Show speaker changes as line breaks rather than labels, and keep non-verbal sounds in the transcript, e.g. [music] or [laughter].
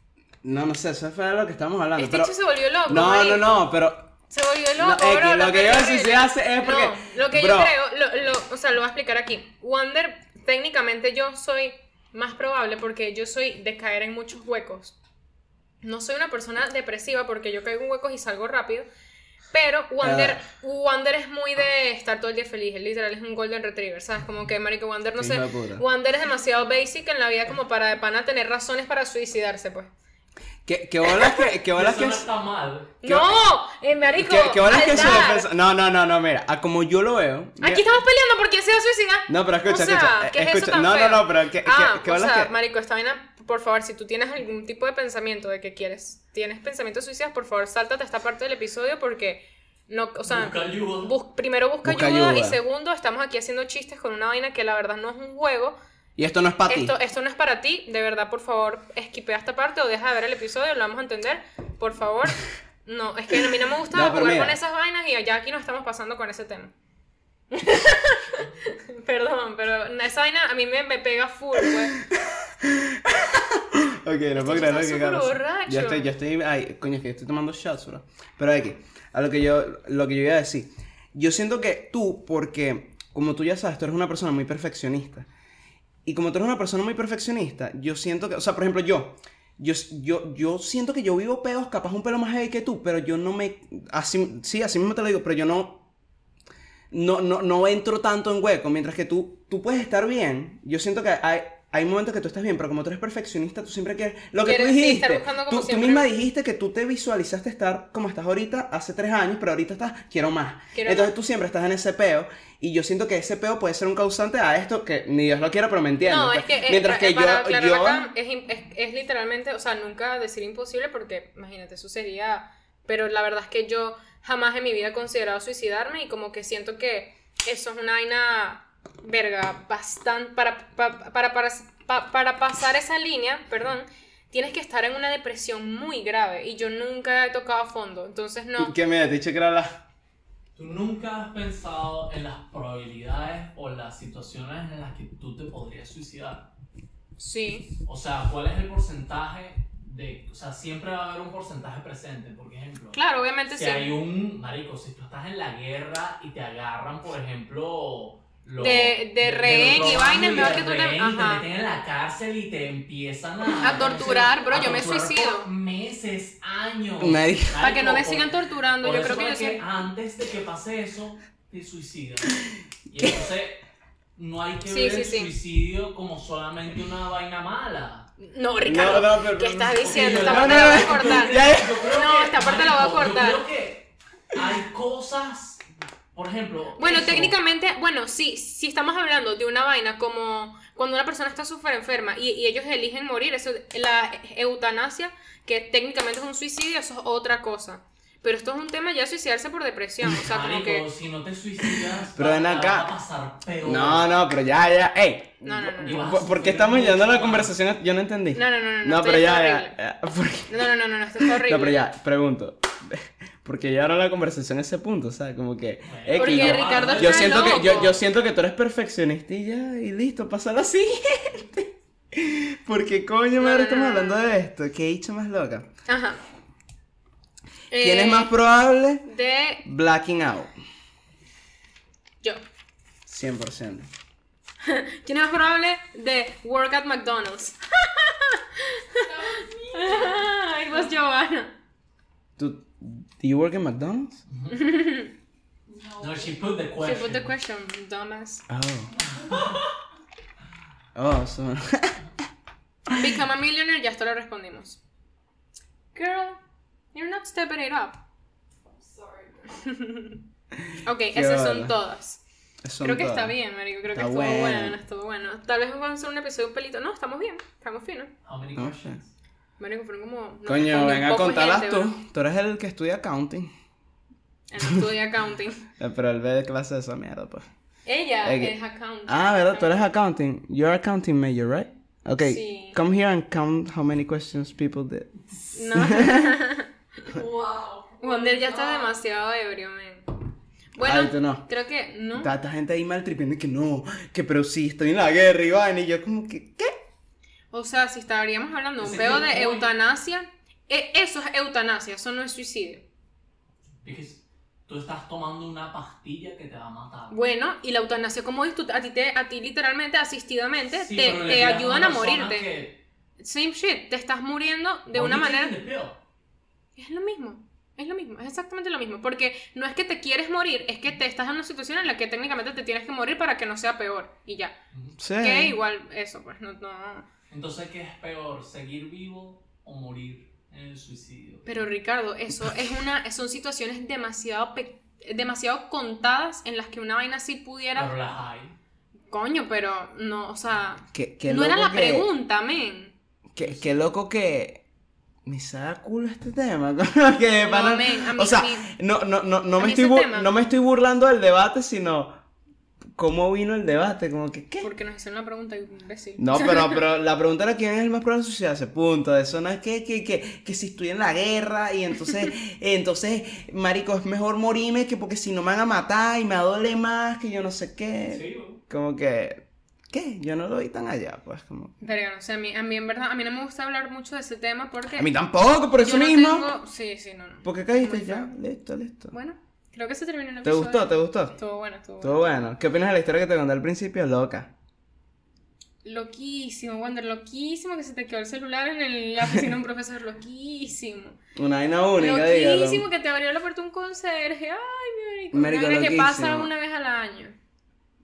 No, no sé, eso fue lo que estamos hablando.
Este
pero-
bicho se volvió loco.
no, no,
marico.
no, pero
Se volvió
No,
loco.
es que
bro,
lo que
yo
yo sí se hace es porque-
lo que yo
bro.
creo, lo, lo- o sea, lo voy a explicar aquí. Wander, técnicamente yo soy más probable porque yo soy de caer en muchos huecos. No soy una persona depresiva porque yo caigo en huecos y salgo rápido. Pero Wander,
Ah.
Wander es muy de estar todo el día feliz. Él literal es un golden retriever, ¿sabes? Como que, marico, Wander no
Qué
sé.
hijo de puta.
Wander es demasiado basic en la vida como para de pana tener razones para suicidarse, pues.
que, que bolas que, que bolas
Eso
que
no está mal.
¿Qué-
¡No! Eh, marico!
que, que bolas que se
maldad.
defensa- No, no, no, no, mira, a como yo lo veo. mira-
Aquí estamos peleando por quién se va a suicidar.
No, pero escucha,
o sea,
escucha,
¿qué es
escucha.
eso tan
No, no,
feo?
no, pero que- que-
ah,
que
o
hablas
sea,
que-
marico, esta vaina, por favor, si tú tienes algún tipo de pensamiento de que quieres, tienes pensamientos suicidas, por favor, sáltate esta parte del episodio porque no, o sea,
Busca ayuda.
bus- primero busca,
Busca
ayuda, y
ayuda.
segundo, estamos aquí haciendo chistes con una vaina que la verdad no es un juego.
Y esto no es para ti.
Esto, esto no es para ti, de verdad, por favor, esquipea esta parte o deja de ver el episodio, lo vamos a entender, por
[laughs]
favor. No, es que a mí no me gusta
No, pero
jugar
mira.
con esas vainas y allá aquí nos estamos pasando con
[laughs]
ese tema. [laughs] Perdón, pero esa vaina a mí me, me pega full, pues. güey.
Ok, no puedo
está
creer lo que
súper
acabo de hacer.
borracho.
Yo estoy, yo estoy, ay, coño, es que yo estoy tomando shots, bro. Pero aquí, a lo que yo, lo que yo iba a decir. Yo siento que tú, porque, como tú ya sabes, tú eres una persona muy perfeccionista. Y como tú eres una persona muy perfeccionista, yo siento que, o sea, por ejemplo, yo, yo, yo, yo siento que yo vivo pedos, capaz un pelo más heavy que tú, pero yo no me, así, sí, así mismo te lo digo, pero yo no no, no, no entro tanto en hueco, mientras que tú, tú puedes estar bien. Yo siento que hay, hay momentos que tú estás bien, pero como tú eres perfeccionista, tú siempre quieres... Lo que tú
Quieres, sí,
dijiste,
estar buscando como
tú, tú
siempre.
misma dijiste que tú te visualizaste estar como estás ahorita hace tres años, pero ahorita estás, quiero más.
Quiero
Entonces
más.
tú siempre estás en ese peo, y yo siento que ese peo puede ser un causante a esto, que ni Dios lo quiera, pero me entiendes.
No,
pues.
es que, eh,
mientras que
para
yo...
aclarar
yo
acá, es, im- es- es literalmente, o sea, nunca decir imposible porque, imagínate, eso sería... Pero la verdad es que yo jamás en mi vida he considerado suicidarme y como que siento que eso es una vaina, verga, bastante... Para, pa- para, para, pa- para pasar esa línea, perdón, tienes que estar en una depresión muy grave y yo nunca he tocado fondo, entonces
[laughs]
no...
Que me has dicho que era la...
¿Tú nunca has pensado en las probabilidades o las situaciones en las que tú te podrías suicidar?
Sí,
O sea, ¿cuál es el porcentaje de... O sea, siempre va a haber un porcentaje presente, por ejemplo.
claro, obviamente
Si
sí.
hay un... Marico, si tú estás en la guerra y te agarran, por ejemplo... los-
De- de
los
rehén y
robando
vainas,
de
mejor que tú te-
rehén y te
ajá.
meten en la cárcel y te empiezan a...
A torturar, bro,
a
yo me
torturar por
suicido.
Meses, años.
Marico.
Para que no me
por-
sigan torturando,
por
yo
eso
creo que yo
es que
soy...
antes de que pase eso, te suicidas. Y entonces no hay que
Sí,
ver
sí,
el
sí.
suicidio como solamente una vaina mala.
No, Ricardo,
No, no, pero-
¿qué estás
no,
diciendo?
no,
Esta
no,
parte la voy a cortar.
Ya, ya.
Yo creo
No, esta parte la voy a
marico,
cortar.
Yo creo que hay cosas, por ejemplo.
Bueno,
eso,
técnicamente, bueno, sí, si estamos hablando de una vaina como cuando una persona está súper enferma y, y ellos eligen morir, eso, la eutanasia, que técnicamente es un suicidio, eso es otra cosa. Pero esto es un tema ya de suicidarse por depresión, o sea, como
marico,
que...
si no te suicidas,
Pero ven
la- la
acá.
vas a pasar peor.
No, no, pero ya, ya, ey.
No, no, no, no.
¿Por- ¿Por, por qué estamos llevando la conversación? a- Yo no entendí.
No, no, no, no, no,
No,
esto
pero
ya
ya,
está
ya. ya, ¿por qué?
No, no, no, no, no, esto es horrible.
No, pero ya, pregunto. [laughs] Porque llegaron la conversación a ese punto, ¿sabes? Como que. X,
Porque
yo,
Ricardo
yo
está
siento
loco.
que, yo, yo siento que tú eres perfeccionista y ya, y listo, pasa a la siguiente. [laughs] Porque coño,
No, no,
madre, estamos
no, no,
hablando de esto. ¿Qué he dicho más loca?
Ajá.
¿Quién es
Eh,
más probable?
De
Blacking out.
yo.
100%.
¿Quién es más probable de work at McDonald's? [laughs] It was pues, Giovanna.
¿Tú, do you work in McDonald's?
No, she put the
She
Pues
question.
put the question, dumbass.
Oh. [laughs] Oh, so.
Become a millionaire, ya esto lo respondimos. Girl, you're not stepping it up.
Sorry. bro.
[laughs]
Ok,
Qué
esas
bola.
son todas.
son
creo que está
todas.
bien, Marico. Creo que
Está
estuvo bueno.
bueno.
estuvo bueno. Tal vez vamos a hacer un episodio un pelito. No, estamos bien, estamos finos.
How many
No
questions?
sé.
Marico, fueron como. nos
Coño,
respondió
ven a
poco
contarlas
gente,
tú.
bro.
Tú eres el que estudia accounting.
Él no estudia accounting.
[laughs] Eh, Pero él ve clase de esa mierda, pues.
Ella
Eh,
es accounting.
Ah, ¿verdad? Tú eres accounting. You're accounting major, right? Okay.
Sí.
Come here and count how many questions people did. [laughs]
No.
Wow.
Wander ya está demasiado ebrio, men. Bueno, ¿Mm?
Ay, tú no.
creo que no.
Tanta gente ahí mal tripiendo y que no, que pero sí, estoy en la guerra, Iván. Y yo como que, ¿qué?
O sea, si estaríamos hablando de un
Ese
peo
es el
de
point.
eutanasia, e- eso es eutanasia, eso no es suicidio.
Because tú estás tomando una pastilla que te va a matar.
Bueno, y la eutanasia, como dices tú, a ti, te, a ti literalmente, asistidamente,
Sí,
te,
pero le
te
pidas
ayudan a
una persona
morirte.
que-
Same shit, te estás muriendo de
Or
una
you
manera...
taking the pill.
Es lo mismo, es lo mismo, es exactamente lo mismo, porque no es que te quieres morir, es que te estás en una situación en la que técnicamente te tienes que morir para que no sea peor, y ya.
Ujú.
Sí.
Que igual eso, pues no, no.
Entonces, ¿qué es peor? ¿Seguir vivo o morir en el suicidio?
Pero Ricardo, eso es una, son situaciones demasiado, pe- demasiado contadas en las que una vaina así pudiera...
Pero las hay.
Coño, pero no, o sea...
Que- que
no era
loco
la
que-
pregunta, men.
Qué, qué loco que me saca culo este tema. [laughs] como que,
No,
pana-
men, a mí-
o sea,
a mí-
no, no, no, no
a
me
mí
estoy
ese
bur-
tema-
no me estoy burlando del debate, sino cómo vino el debate. Como que, ¿qué?
Porque nos hicieron una pregunta imbécil. [laughs]
No, pero, pero la pregunta era quién es el más probable de suicidarse, punto. Eso no es que, que, que, que si estoy en la guerra y entonces,
[laughs]
entonces, marico, es mejor morirme que porque si no me van a matar y me duele más que yo no sé qué.
Sí, güey.
Como que, ¿qué? Yo no lo vi tan allá, pues como...
Pero, o sea, a mí, a mí en verdad, a mí no me gusta hablar mucho de ese tema porque...
A mí tampoco, por eso
Eh, yo no
mismo.
tengo- Sí, sí, no, no.
¿Por qué caíste
Muy
ya?
feo.
Listo, listo.
Bueno, creo que se terminó el
¿Te
episodio.
gustó? ¿Te gustó?
Estuvo bueno, estuvo bueno.
Todo bueno. ¿Qué opinas de la historia que te conté al principio, loca?
Loquísimo, Wander, loquísimo que se te quedó el celular en el- la oficina de un profesor, loquísimo.
Una vaina única, dígalo.
Loquísimo que te abrió la puerta un conserje. Ay, mi marico.
Marico,
Una vaina que pasa
loquísimo.
una vez al año.